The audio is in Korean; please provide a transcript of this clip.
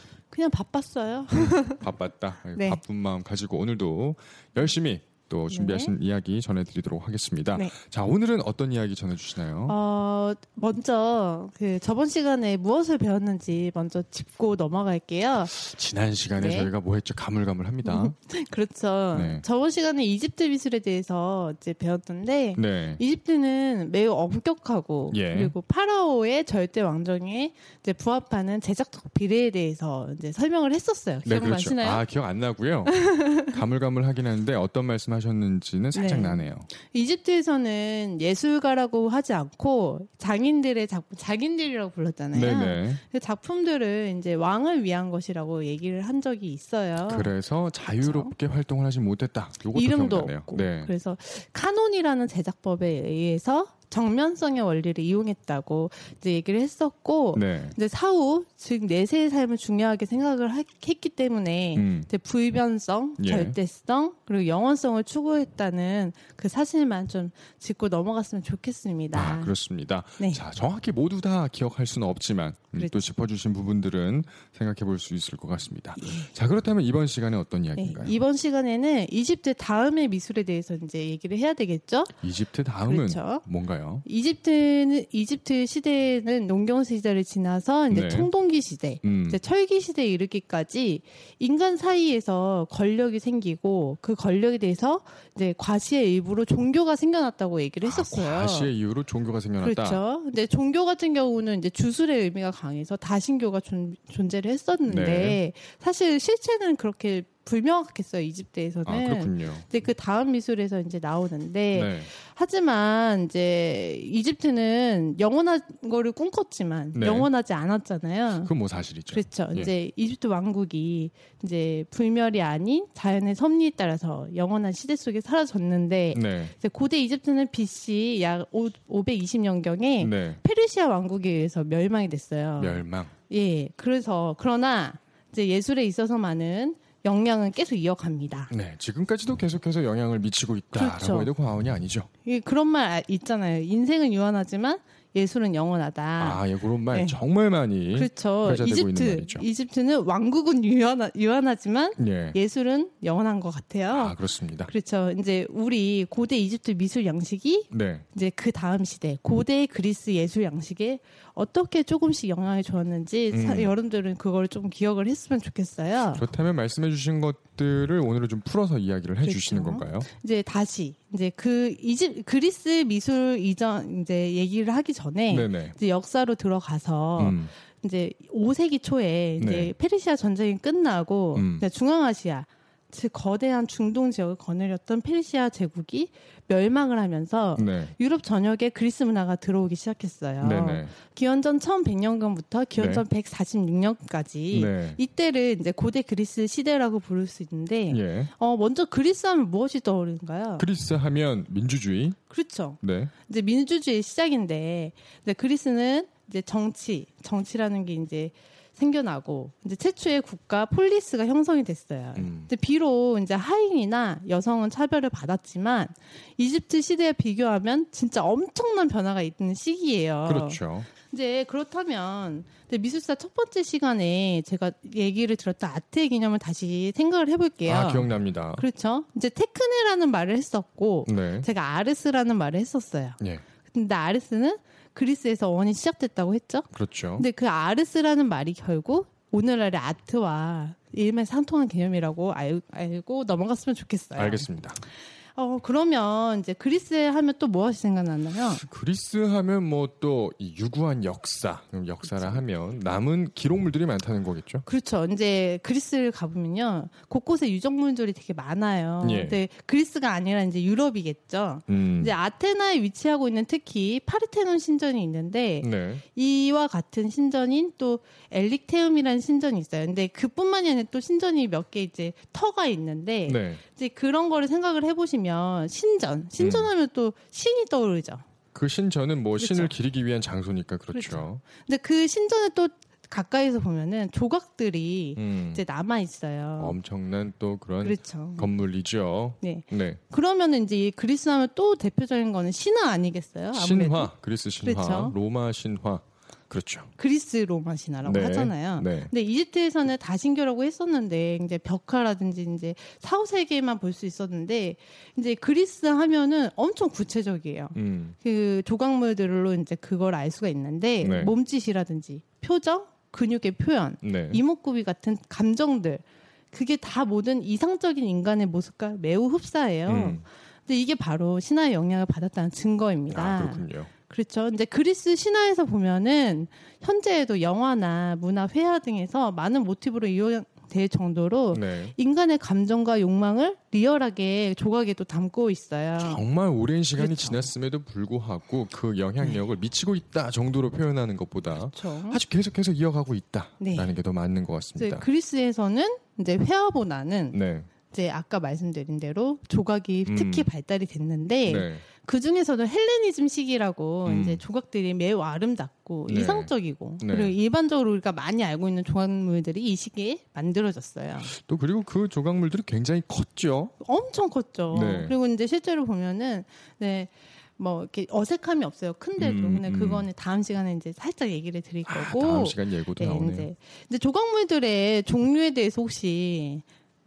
그냥 바빴어요. 바빴다. 네. 바쁜 마음 가지고 오늘도 열심히 또 준비하신 이야기 전해드리도록 하겠습니다. 네. 자, 오늘은 어떤 이야기 전해주시나요? 어, 먼저 그 저번 시간에 무엇을 배웠는지 먼저 짚고 넘어갈게요. 지난 시간에 네. 저희가 뭐 했죠? 가물가물합니다. 그렇죠. 네. 저번 시간에 이집트 미술에 대해서 이제 배웠는데 네. 이집트는 매우 엄격하고 예. 그리고 파라오의 절대 왕정에 이제 부합하는 제작적 비례에 대해서 이제 설명을 했었어요. 네, 기억나시나요? 그렇죠. 아, 기억 안 나고요. 가물가물하긴 한데 어떤 말씀 하셨는지는 살짝 네. 나네요. 이집트에서는 예술가라고 하지 않고 장인들의 작품, 장인들이라고 불렀잖아요. 네네. 그 작품들을 이제 왕을 위한 것이라고 얘기를 한 적이 있어요. 그래서 자유롭게 활동을 하지 못했다. 이름도 기억나네요. 없고. 네. 그래서 카논이라는 제작법에 의해서 정면성의 원리를 이용했다고 이제 얘기를 했었고 네. 이제 사후 즉 내세의 삶을 중요하게 생각을 하- 했기 때문에 음. 이제 불변성, 예. 절대성 그리고 영원성을 추구했다는 그 사실만 좀 짚고 넘어갔으면 좋겠습니다. 아, 그렇습니다. 네. 자, 정확히 모두 다 기억할 수는 없지만 음, 또 그렇죠. 짚어주신 부분들은 생각해 볼 수 있을 것 같습니다. 자, 그렇다면 이번 시간에 어떤 네, 이야기인가요? 이번 시간에는 이집트 다음의 미술에 대해서 이제 얘기를 해야 되겠죠? 이집트 다음은 그렇죠. 뭔가요? 이집트는 이집트 시대는 농경 시대를 지나서 이제 네. 청동기 시대, 음. 이제 철기 시대에 이르기까지 인간 사이에서 권력이 생기고 그 권력에 대해서 이제 과시의 일부로 종교가 생겨났다고 얘기를 했었어요. 아, 과시의 이유로 종교가 생겨났다. 그렇죠. 근데 종교 같은 경우는 이제 주술의 의미가 강해서 다신교가 존, 존재를 했었는데 네. 사실 실체는 그렇게 불명확했어요 이집트에서는. 아, 그렇군요. 근데 그 다음 미술에서 이제 나오는데 네. 하지만 이제 이집트는 영원한 거를 꿈꿨지만 네. 영원하지 않았잖아요. 그건 뭐 사실이죠. 그렇죠. 예. 이제 이집트 왕국이 이제 불멸이 아닌 자연의 섭리에 따라서 영원한 시대 속에 사라졌는데 네. 고대 이집트는 BC 약 520년 경에 네. 페르시아 왕국에 의해서 멸망이 됐어요. 멸망. 예. 그래서 그러나 이제 예술에 있어서만은 영향은 계속 이어갑니다. 네. 지금까지도 계속해서 영향을 미치고 있다라고 그렇죠. 해도 과언이 아니죠. 이 그런 말 아- 있잖아요. 인생은 유한하지만 예술은 영원하다. 아, 예, 그런 말 네. 정말 많이 그렇죠. 이집트 말이죠. 이집트는 왕국은 유한하, 유한하지만 예. 예술은 영원한 것 같아요. 아, 그렇습니다. 그렇죠. 이제 우리 고대 이집트 미술 양식이 네. 이제 그 다음 시대 고대 그리스 예술 양식에 어떻게 조금씩 영향을 주었는지 사- 음. 여러분들은 그걸 좀 기억을 했으면 좋겠어요. 그렇다면 말씀해 주신 것 들을 오늘은 좀 풀어서 이야기를 해 주시는 그렇죠. 건가요? 이제 다시 이제 그 이집 그리스 미술 이전 이제 얘기를 하기 전에 네네. 이제 역사로 들어가서 음. 이제 5세기 초에 이제 네. 페르시아 전쟁이 끝나고 음. 이제 중앙아시아 즉 거대한 중동 지역을 거느렸던 페르시아 제국이 멸망을 하면서 네. 유럽 전역에 그리스 문화가 들어오기 시작했어요. 네네. 기원전 1100년경부터 기원전 146년까지 네. 이때를 이제 고대 그리스 시대라고 부를 수 있는데 예. 어 먼저 그리스 하면 무엇이 떠오르는가요? 그리스 하면 민주주의. 그렇죠. 네. 이제 민주주의 시작인데 이제 그리스는 이제 정치, 정치라는 게 이제 생겨나고 이제 최초의 국가 폴리스가 형성이 됐어요. 음. 근데 비록 이제 하인이나 여성은 차별을 받았지만 이집트 시대에 비교하면 진짜 엄청난 변화가 있는 시기예요. 그렇죠. 이제 그렇다면 이제 미술사 첫 번째 시간에 제가 얘기를 들었던 아트의 개념을 다시 생각을 해볼게요. 아, 기억납니다. 그렇죠. 이제 테크네라는 말을 했었고 네. 제가 아르스라는 말을 했었어요. 예. 근데 아르스는 그리스에서 원이 시작됐다고 했죠. 그렇죠. 근데 그 아르스라는 말이 결국 오늘날의 아트와 일맥상통한 개념이라고 알, 알고 넘어갔으면 좋겠어요. 알겠습니다. 어 그러면 이제 그리스 하면 또 무엇이 생각나나요? 그리스 하면 뭐또이 유구한 역사, 그럼 역사라 하면 남은 기록물들이 많다는 거겠죠? 그렇죠. 이제 그리스를 가보면요. 곳곳에 유적물들이 되게 많아요. 예. 근데 그리스가 아니라 이제 유럽이겠죠. 음. 이제 아테나에 위치하고 있는 특히 파르테논 신전이 있는데 네. 이와 같은 신전인 또 엘릭테움이라는 신전이 있어요. 근데 그뿐만이 아니라 또 신전이 몇 개 이제 터가 있는데 네. 이제 그런 거를 생각을 해보시면 신전, 신전하면 또 신이 떠오르죠. 그 신전은 뭐 그렇죠. 신을 기리기 위한 장소니까 그렇죠. 그렇죠. 근데 그 신전에 또 가까이서 보면은 조각들이 음. 이제 남아 있어요. 엄청난 또 그런 그렇죠. 건물이죠. 네. 네. 그러면은 이제 이 그리스 하면 또 대표적인 거는 신화 아니겠어요? 아무래도 신화, 그리스 신화, 그렇죠. 로마 신화. 그렇죠. 그리스 로마 신화라고 네. 하잖아요. 네. 근데 이집트에서는 다신교라고 했었는데 이제 벽화라든지 이제 사후 세계만 볼 수 있었는데 이제 그리스 하면은 엄청 구체적이에요. 음. 그 조각물들로 이제 그걸 알 수가 있는데 네. 몸짓이라든지 표정, 근육의 표현, 네. 이목구비 같은 감정들 그게 다 모든 이상적인 인간의 모습과 매우 흡사해요. 음. 근데 이게 바로 신화의 영향을 받았다는 증거입니다. 아, 그렇군요. 그렇죠. 이제 그리스 신화에서 보면은 현재에도 영화나 문화 회화 등에서 많은 모티브로 이용될 정도로 네. 인간의 감정과 욕망을 리얼하게 조각에 도 담고 있어요. 정말 오랜 시간이 그렇죠. 지났음에도 불구하고 그 영향력을 미치고 있다 정도로 표현하는 것보다 그렇죠. 아주 계속해서 이어가고 있다라는 네. 게더 맞는 것 같습니다. 그리스에서는 이제 회화보다는 네. 이제 아까 말씀드린 대로 조각이 음. 특히 발달이 됐는데 네. 그 중에서도 헬레니즘 시기라고 음. 이제 조각들이 매우 아름답고 네. 이상적이고 네. 그리고 일반적으로 우리가 많이 알고 있는 조각물들이 이 시기에 만들어졌어요. 또 그리고 그 조각물들이 굉장히 컸죠. 엄청 컸죠. 네. 그리고 이제 실제로 보면은 네. 뭐 이렇게 어색함이 없어요. 큰데도. 음, 근데 음. 그거는 다음 시간에 이제 살짝 얘기를 드릴 아, 거고. 다음 시간 예고도 네, 나오네요. 이제 근데 조각물들의 종류에 대해서 혹시